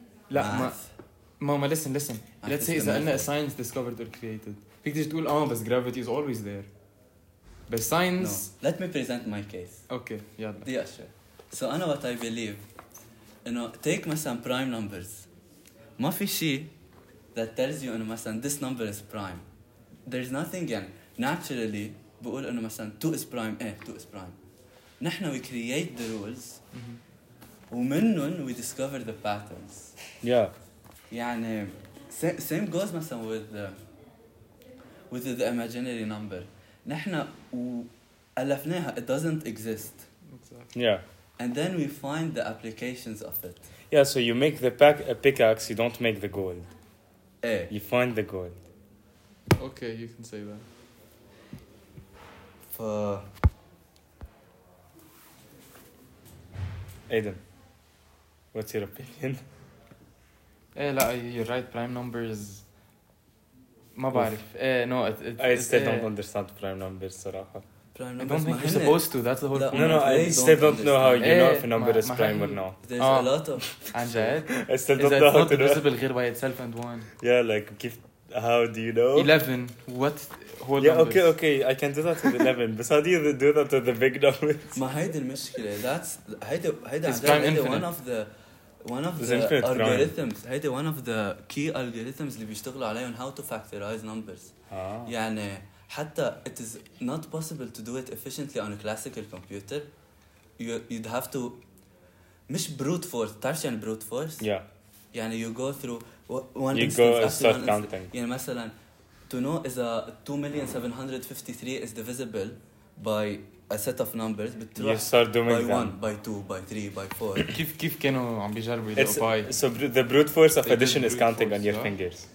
لا ما math. ماما listen listen I let's say just إذا قلنا remembered. science discovered or created تقدر تقول اه بس gravity is always there بس No. science Let me present my case. اوكي يلا Yeah, sure. So أنا what I believe إنه take مثلا prime numbers ما في شيء that tells you إنه مثلا this number is prime. There's nothing يعني naturally بقول إنه مثلا 2 is prime إيه 2 is prime. نحن we create the rules ومنهم we discover the patterns. Yeah. يعني sa- same goes مثلا with the, with the imaginary number نحن و- ألفناها it doesn't exist Yeah. and then we find the applications of it Yeah, so you make the pack a pickaxe, you don't make the gold. ايه You find the gold. اوكي you can say that ف Adam, what's your opinion? ايه لا Eh, you're right prime numbers ما بعرف ايه Eh, no it, it, I it- still إيه. don't understand prime numbers, صراحة. prime I numbers don't ما think you're هن- supposed to that's the whole لا. point No, no, I They still don't don't know how you know understand. Eh, if a number إيه، is ما- prime or ما هي- not. there's آه. a lot of عن جد I still don't إذا know it's how eh? not to know. divisible غير by itself and one Yeah, like keep, how do you know? 11 what whole Oh. Yeah, numbers okay, okay, I can do that with 11, but how do you do that with the big numbers? ما هيدي المشكلة that's هيدي هيدي It's عن جد prime هيدي infinite. one of the one of It's the infinite prime. algorithms هيدي one of the key algorithms اللي بيشتغلوا عليهم how to factorize numbers Ah. يعني حتى it is not possible to do it efficiently on a classical computer you, you'd have to مش brute force بتعرف شو يعني brute force Yeah, يعني you go through o- one You instance go after start one instance. counting. يعني مثلا to know إذا 2,753 is divisible by a set of numbers you بتروح start by doing 1 them. by 2 by 3 by 4 كيف كيف كانوا عم بيجربوا It's, يلاقوا باي so br- the brute force of They did addition is brute counting force, on your yeah. fingers.